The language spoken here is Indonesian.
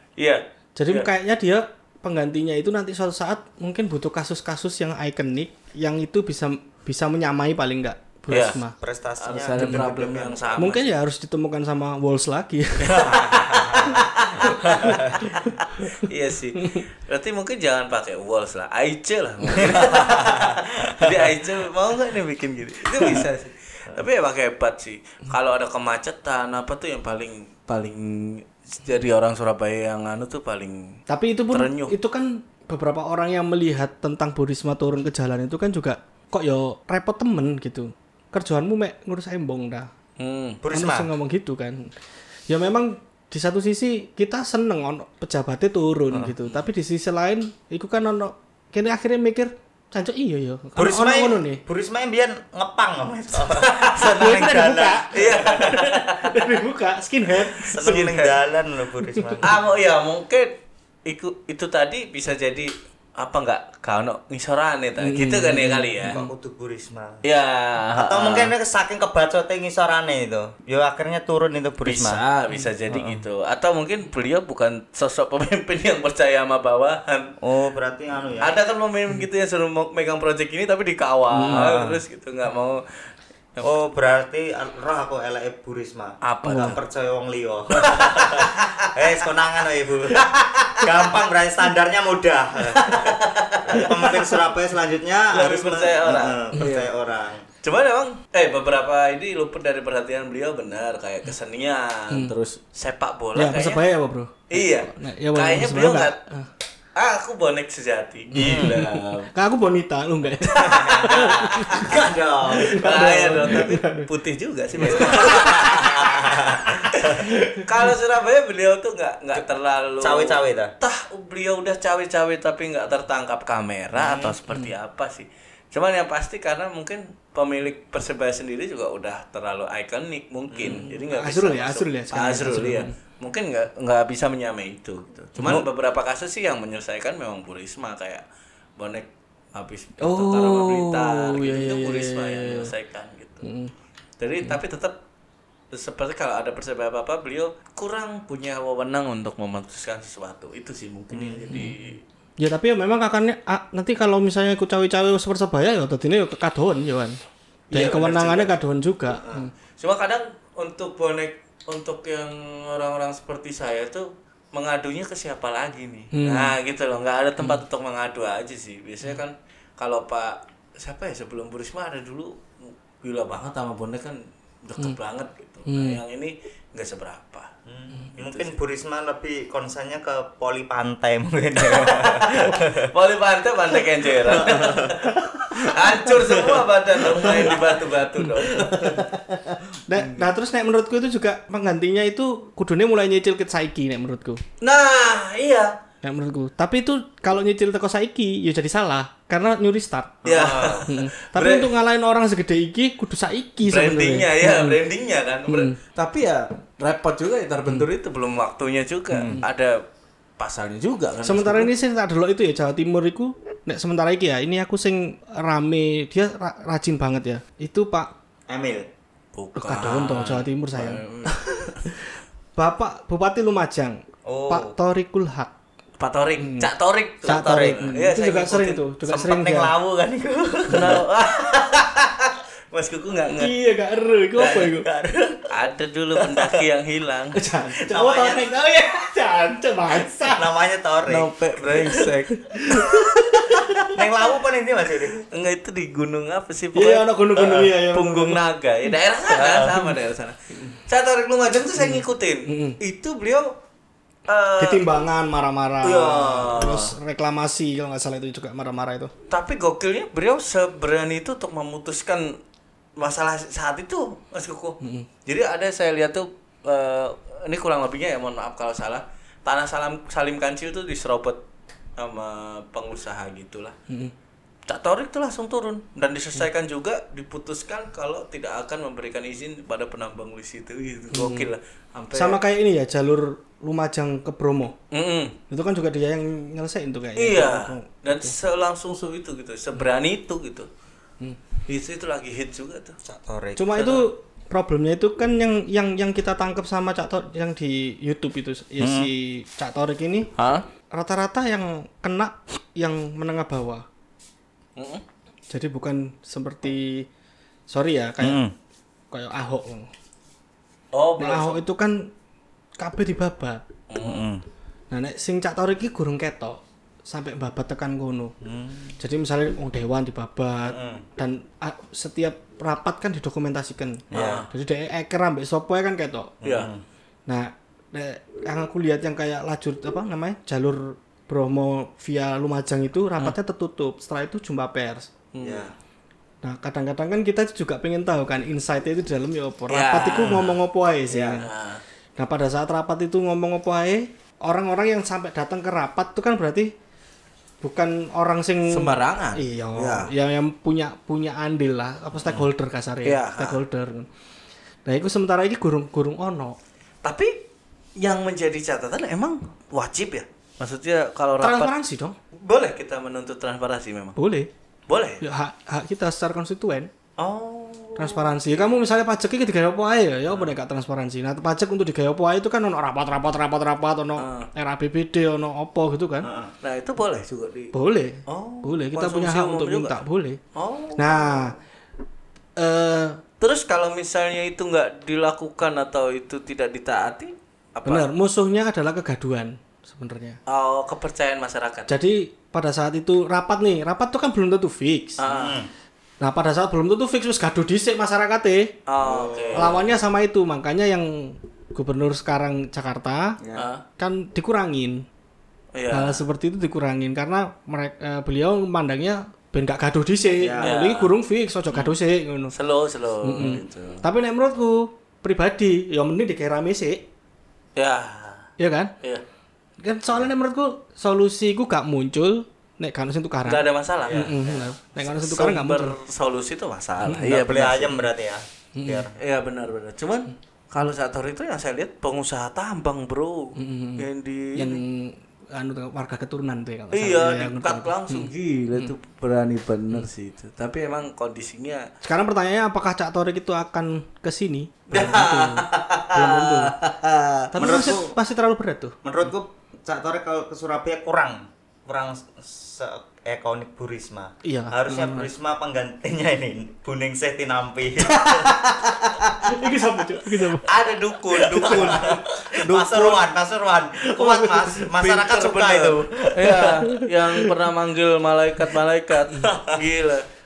Iya. Jadi kayaknya dia penggantinya itu nanti suatu saat mungkin butuh kasus-kasus yang ikonik yang itu bisa bisa menyamai paling enggak Burisma. Prestasinya Harus ada problem yang Iya. sama. Mungkin ya harus ditemukan sama Walls lagi. iya sih. Berarti mungkin jangan pakai walls lah, Aice lah. mungkin. Jadi Aice mau nggak nih bikin gitu? Itu bisa sih. Tapi ya pakai hebat sih. Kalau ada kemacetan apa tuh yang paling paling jadi orang Surabaya yang anu tuh paling Tapi itu pun Terenyuh. itu kan beberapa orang yang melihat tentang Burisma turun ke jalan itu kan juga kok yo repot temen gitu. Kerjaanmu mek ngurus embong dah. hmm. Bu Kan Risma. langsung ngomong gitu kan. Ya memang di satu sisi kita seneng ono pejabatnya turun gitu, tapi di sisi lain itu kan ono kene akhirnya mikir cancuk iya ya. Bu Ono Risma ono yang- ngono nih. Bu Risma yang biyen ngepang Mas. Ya, Seneng itu ning udah dalan. dibuka. Iya. Udah dibuka skinhead. Seneng ning dalan lho Bu Risma. ah mau ya mungkin itu itu tadi bisa jadi apa nggak kalau ngisorane ta gitu kan ya kali ya. Kok kudu Bu Risma. Ya. Atau mungkin ini saking kebacote ngisorane itu. Ya akhirnya turun itu Bu Risma. Bisa, bisa jadi gitu. Atau mungkin beliau bukan sosok pemimpin yang percaya sama bawahan. Oh, berarti anu ya. Ada kan pemimpin gitu yang suruh mau megang project ini tapi dikawal terus gitu nggak mau Oh, berarti roh aku eleke Bu Risma. Apa Gak percaya wong liya. Eh, konangan wae, Bu. Gampang berarti standarnya mudah. Jadi Pemimpin Surabaya selanjutnya Harus me- percaya orang. Iya. Heeh, percaya orang. Cuman emang eh beberapa ini luput dari perhatian beliau benar kayak kesenian, terus sepak bola Ya, kayaknya. persebaya apa bro? Iya. Nah, ya, Bang, kayaknya Persebaya beliau nggak. nggak. Ah, aku bonek sejati. Gila. Kak aku bonita, lu enggak ya? Enggak dong. Bahaya dong, tapi putih juga sih Mas. Kalau Surabaya beliau tuh nggak nggak terlalu Cawe-cawe dah. Tah beliau udah cawe-cawe tapi nggak tertangkap Hmm, kamera atau seperti apa sih? Cuman yang pasti karena mungkin pemilik persebaya sendiri juga udah terlalu ikonik Hmm. mungkin, jadi nggak bisa. Azrul ya, masuk. Azrul ya sekarang, Azrul, Azrul. ya. Mungkin nggak nggak bisa menyamai itu. Gitu. Cuman beberapa kasus sih yang menyelesaikan memang Purisma kayak bonek habis Oh, tertara sama Blitar, iya, gitu, itu iya, Purisma iya, Hmm. yang iya. menyelesaikan gitu. Jadi tapi tetap seperti kalau ada persebaya apa apa beliau kurang punya wewenang untuk memutuskan sesuatu itu sih mungkin yang Hmm, jadi Ya tapi ya memang kakaknya ah, nanti kalau misalnya ikut cawe-cawe persebaya ya tadinya ya kekadoan ya kan. Dan kewenangannya kadoan juga. Hmm. cuma kadang untuk bonek untuk yang orang-orang seperti saya tuh mengadunya ke siapa lagi nih Hmm. nah gitu loh nggak ada tempat untuk mengadu aja sih biasanya kan kalau pak siapa ya sebelum Burisma ada dulu gila banget sama bonek kan Hmm. deket banget gitu nah yang ini nggak seberapa Mungkin Bu Risma lebih konsennya ke poli pantai mungkin. Poli pantai pantai kenjeran. Hancur semua badan dong main di batu-batu dong. Nah, nah, terus nek menurutku itu juga penggantinya itu kudunya mulai nyicil ke saiki nek menurutku. Nah, iya. Nek menurutku. Tapi itu kalau nyicil teko saiki ya jadi salah karena nyuri start. Ya. Hmm. Tapi Bre- untuk ngalahin orang segede iki kudu saiki brandingnya Iya, sebenarnya. Hmm. ya, brandingnya kan. Bre- Tapi ya repot juga ya terbentur itu belum waktunya juga. Ada pasalnya juga kan. Hmm. Sementara ini sih tak delok itu ya Jawa Timur itu nek sementara iki ya ini aku sing rame dia ra- rajin banget ya. Itu Pak Emil. bukan. Kadon toh Jawa Timur saya. Bapak Bupati Lumajang, Oh. Pak Torikul Hak. Pak Torik, Cak Torik, Hmm. Cak Torik. Iya, itu saya juga ngikutin. sering tuh, juga Sempet sering ya. neng dia. lawu kan iku. Kenal. Mas Kuku nggak ngerti. Iya, gak eru, iku apa iku? Ada dulu pendaki yang hilang. Jancuk. Oh, Torek. Oh ya, jancuk bangsa. Namanya Torek. Nopek brengsek. Neng lawu apa nanti Mas Yudi? Enggak itu di gunung apa sih? Iya, pokoknya? eh, ono gunung-gunung ya ya. Punggung Naga. Ya daerah sana sama daerah sana. Saya tarik Lumajang tuh saya Hmm. ngikutin. Itu beliau eh Ditimbangan marah-marah. Iya. Terus reklamasi kalau nggak salah itu juga marah-marah itu. tapi gokilnya beliau seberani itu untuk memutuskan masalah saat itu Mas Kuku. Jadi ada saya lihat tuh eh, ini kurang lebihnya ya mohon maaf kalau salah. Tanah Salam Salim Kancil tuh diserobot sama pengusaha gitulah. Cak Torik tuh langsung turun dan diselesaikan juga diputuskan kalau tidak akan memberikan izin pada penambang di itu itu gokil lah sampai Sama kayak ini ya jalur Lumajang ke Bromo. Mm-mm. Itu kan juga dia yang nyelesain tuh kayaknya. Iya. Dan selangsung su itu gitu, seberani itu gitu. Itu itu lagi hit juga tuh. Cak Torek. Cuma iya. itu problemnya itu kan yang yang yang kita tangkap sama Cak Tor yang di YouTube itu ya Hmm. si Cak Torik ini Hah? rata-rata yang kena yang menengah bawah. Hmm. Jadi bukan seperti sorry ya Hmm. kayak kayak Ahok. Oh, Nah, Ahok itu kan kabeh dibabat. Nah nek sing Cak Torik iki gurung ketok sampai babat tekan kono. Jadi misalnya wong dewan dibabat dan ah, setiap rapat kan didokumentasikan. Nah, Jadi dhek eker ambek sapa kan ketok. Iya. Nah, nek yang aku lihat yang kayak lajur apa namanya? jalur Bromo via Lumajang itu rapatnya tertutup. Setelah itu jumpa pers. Ya. Nah, kadang-kadang kan kita juga pengen tahu kan insight itu di dalam ya apa. Ya. Rapat itu ngomong apa ae sih. Nah, Nah, pada saat rapat itu ngomong apa ae, orang-orang yang sampai datang ke rapat itu kan berarti bukan orang sing sembarangan. Ya. Iya, yang yang punya punya andil lah, apa stakeholder kasarnya, Iya. stakeholder. Nah, itu sementara ini gurung-gurung ono. Tapi yang menjadi catatan emang wajib ya. Maksudnya kalau rapat Transparansi dong. boleh kita menuntut transparansi memang. Boleh. Boleh. Ya, hak, hak kita secara konstituen Oh. transparansi. Ya, Kamu misalnya pajaknya digaya apa ae ya, ya apa nek gak transparansi. Nah, pajak untuk digaya apa ae itu kan ono rapat-rapat rapat-rapat ono Ah. RAPBD ono apa gitu kan. Nah, itu boleh juga di Boleh. Oh, boleh kita konsumsi punya hak umum untuk juga. minta, boleh. Oh. Nah, eh Terus kalau misalnya itu nggak dilakukan atau itu tidak ditaati, apa? Benar, musuhnya adalah kegaduhan sebenarnya. Oh, kepercayaan masyarakat. Jadi pada saat itu rapat nih, rapat tuh kan belum tentu fix. Ah, Nah pada saat belum tentu fix terus gaduh dhisik masyarakatnya. oh, oke. Lawannya sama itu, makanya yang gubernur sekarang Jakarta Ah, kan dikurangin. iya. Hal seperti itu dikurangin karena mereka beliau memandangnya ben gak gaduh dhisik. Ya. Nah, Ini gurung fix, ojo gaduh Hmm. sik ngono. Slow, slow gitu. Tapi nek menurutku pribadi ya mending dikerami sih, Ya. ya kan? Iya. Kan soalnya nek menurutku solusi ku gak muncul nek kan sing tukaran. Nggak ada masalah. Mm, benar. Nek kan sing tukaran gak Sumber muncul. solusi itu masalah. Iya, Iya, beli ayam berarti ya. Biar Iya benar-benar. Cuman kalau saat hari itu yang saya lihat pengusaha tambang bro yang di yang anu warga keturunan tuh ya kalau nggak salah. Ya, iya yang Mm. di ngerti. cut langsung gila itu berani bener sih itu. Tapi emang kondisinya Sekarang pertanyaannya apakah Cak Torik itu akan ke sini? Belum tentu. Belum tentu. Tapi pasti, pasti terlalu berat tuh. menurutku Cak Torek kalau ke Surabaya kurang kurang se- ikonik Bu Risma. Iya. Harusnya Bu Risma penggantinya ini Buning Seh Tinampi. Iki sama, Cuk. Iki sama. Ada dukun, dukun. Masuruan, masuruan. Kuat Mas, masyarakat Pinter suka bener. itu. Iya, yang pernah manggil malaikat-malaikat. Mm. Gila.